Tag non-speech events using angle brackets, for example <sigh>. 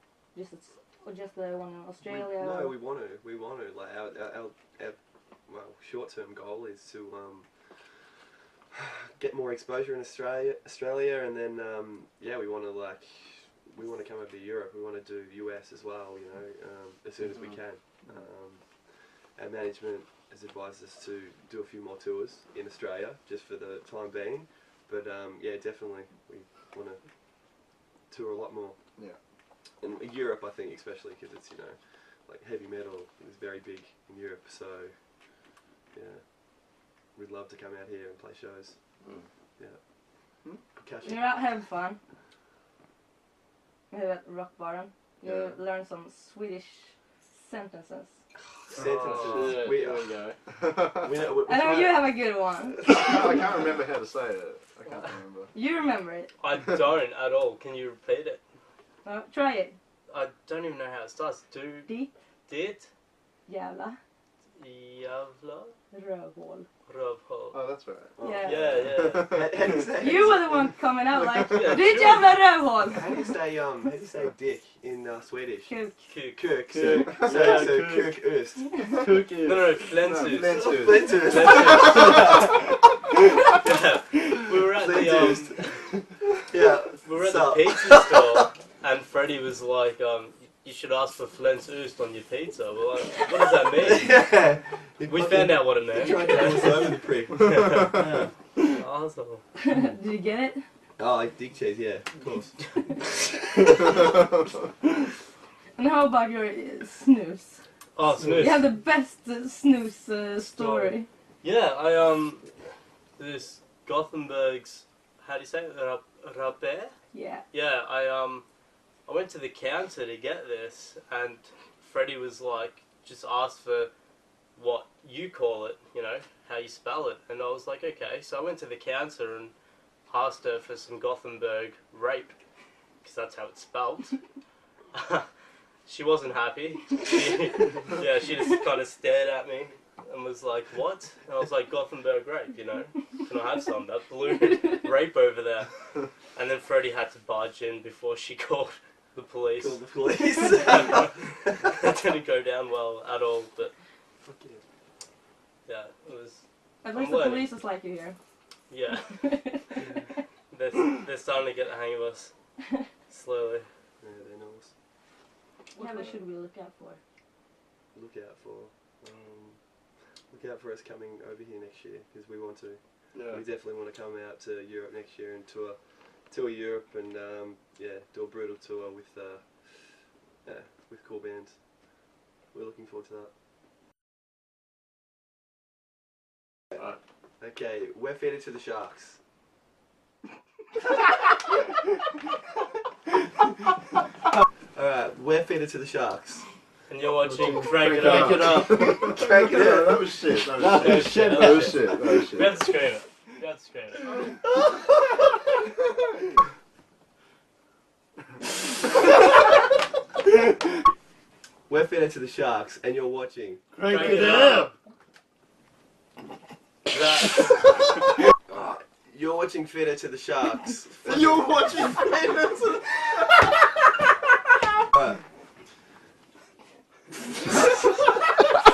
just a, or just the one in Australia. We, or- no, we want to. We want to. Like our our, our, our well, short-term goal is to um, <sighs> get more exposure in Australia, Australia, and then um, yeah, we want to like we want to come over to Europe. We want to do US as well. You know, um, as soon as we Mhm. can. Um, our management has advised us to do a few more tours in Australia just for the time being. But um, yeah, definitely we want to tour a lot more. Yeah. And Europe, I think, especially because it's you know, like heavy metal is very big in Europe. So yeah, we'd love to come out here and play shows. Mm. Yeah. Hmm? Percussion. You're out having fun. You're at Rock Baron. You Yeah. learn some Swedish sentences. Sentences. Oh, Yeah, we, there we go. we know, we, I know we- you have a good one. No, <laughs> I can't remember how to say it. I can't remember. You remember it. <laughs> I don't at all. Can you repeat it? Uh, try it. I don't even know how it starts. Do Ditt det jävla jävla rövhål. rövhål. Oh, that's right. Oh. Yeah. Yeah, <laughs> yeah. How <laughs> do you say- You were the one coming out like, Yeah, ditt sure. jävla rövhål! How <laughs> do you say um? How do you say dick in uh, Swedish? Kuk. <laughs> Kuk. Kirk. <laughs> So, Kirk. so, Yeah, so Kirk. Kirk Öst. <laughs> Cookies. No, no, No, <laughs> flensus. flens- Lensus. Lensus. <laughs> we were at the Lensus. um, Yeah. <laughs> we were at Sup. the pizza store, and Freddie was like, um, you should ask for Flens Oost on your pizza. We're like, what does that mean? yeah. <laughs> We found out what it They <laughs> meant. tried to pull us over the prick. Yeah. Arsehole. Did you get it? <laughs> Oh, like dick cheese, yeah, of course. And how about your uh, snooze? Oh, snooze. You have the best uh, snooze uh, story. Yeah, I um, this Gothenburg's how do you say it? Ra- Rabe? Yeah. Yeah, I um, I went to the counter to get this, and Freddie was like, just asked for what you call it, you know, how you spell it, and I was like, okay. So I went to the counter and asked her for some Gothenburg rape, because that's how it's spelled. <laughs> she wasn't happy. She, yeah, she just kind of stared at me and was like, "What?" And I was like, "Gothenburg rape, you know? Can I have some? That <laughs> blue rape over there." And then Freddie had to barge in before she <laughs> called the police. Call the <laughs> police. <laughs> it didn't go down well at all, but yeah, it was. At I'm least the learning. police is like you here. Yeah, they're, they're starting to get the hang of us <laughs> slowly. Yeah, they're nice. Yeah, what should we look out for? Look out for. Um, look out for us coming over here next year because we want to. We Yeah. definitely want to come out to Europe next year and tour, tour Europe and um, yeah, do a brutal tour with uh, yeah, with cool bands. We're looking forward to that. Alright. Okay, we're fed to the <laughs> sharks. All right, we're fed to the sharks. And you're watching Crank Crank It it Up. up. Crank it up. That was shit. That was That shit. was shit. That was shit. That was We have shit. to scream it. We have to scream it. We're fed to the sharks, and you're watching. Crank Crank it it up. That, Ah, you're watching Fed to the sharks. You're watching Fred. Alright.